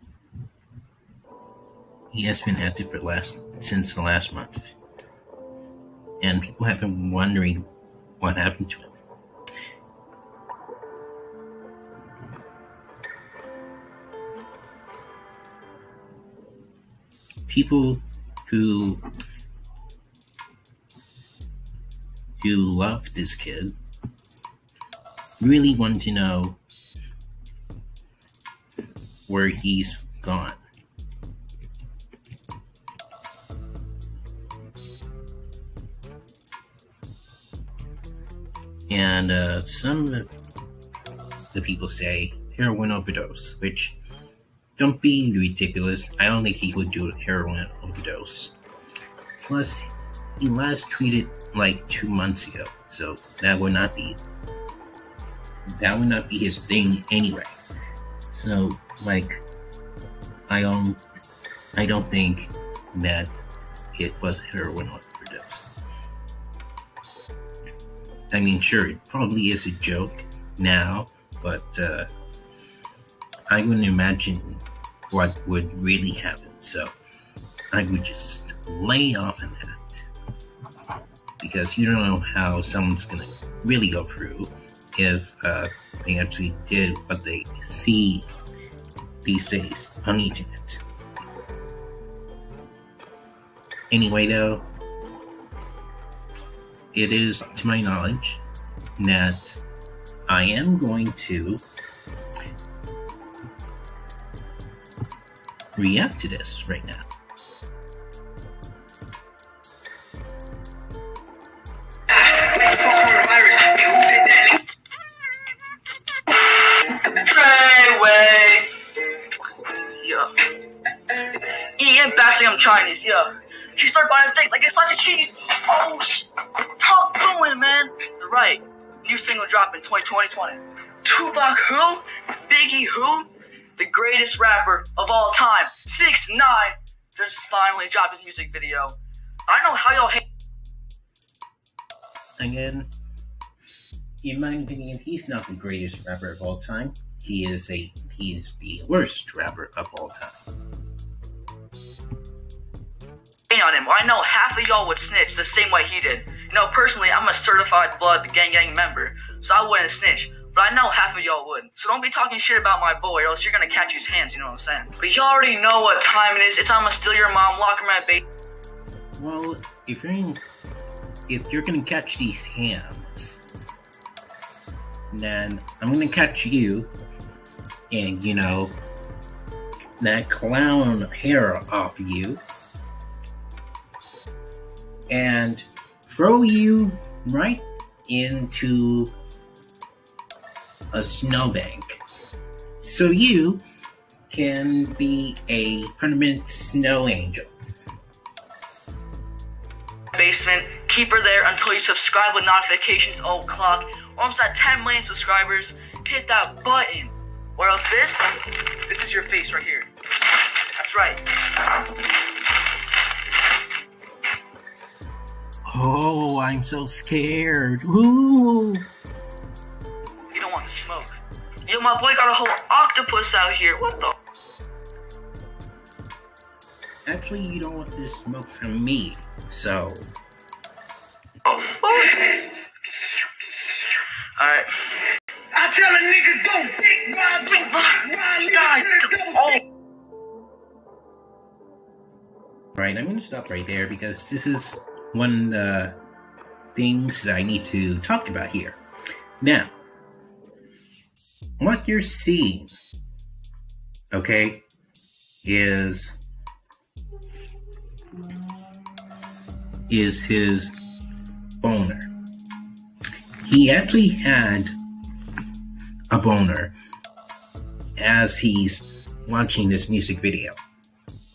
He has been active for last since the last month. And people have been wondering what happened to him. People who who love this kid really want to know where he's gone. And uh, some of the people say heroin overdose, which don't be ridiculous. I don't think he would do a heroin overdose. Plus, he last tweeted like two months ago, so that would not be that would not be his thing anyway. So, like, I don't, I don't think that it was heroin overdose. I mean, sure, it probably is a joke now, but uh, I wouldn't imagine what would really happen. So I would just lay off on that because you don't know how someone's gonna really go through if uh, they actually did what they see these days on the internet. Anyway, though, it is to my knowledge that I am going to react to this right now. Bassing, I'm Chinese, yeah. She started buying a thing like a slice of cheese. Oh, top going, man. Right. New single drop in 2020. Tupac who? Biggie who? The greatest rapper of all time. 6 9 just finally dropped his music video. I know how y'all hate. Again, in my opinion, he's not the greatest rapper of all time. He is a he is the worst rapper of all time. on him. I know half of y'all would snitch the same way he did. You know, personally, I'm a certified blood gang gang member, so I wouldn't snitch. But I know half of y'all would. So don't be talking shit about my boy, or else you're gonna catch his hands, you know what I'm saying? But y'all already know what time it is. It's I'ma steal your mom, lock her my base. Well, if you're in, if you're gonna catch these hands, then I'm gonna catch you, and you know that clown hair off you, and throw you right into a snowbank, so you can be a permanent snow angel. basement. Keep her there until you subscribe with notifications oh clock. Almost at 10 million subscribers. Hit that button. Or else this, this is your face right here. That's right. Oh, I'm so scared. Ooh. Yo, my boy got a whole octopus out here. What the? Actually, you don't want this smoke from me, so Oh, fuck. Alright. I tell a nigga go big ride, big ride, ride, God, double oh. right. I'm going to stop right there because this is one of the things that I need to talk about here. Now, what you're seeing, okay, is is his boner. He actually had a boner as he's watching this music video.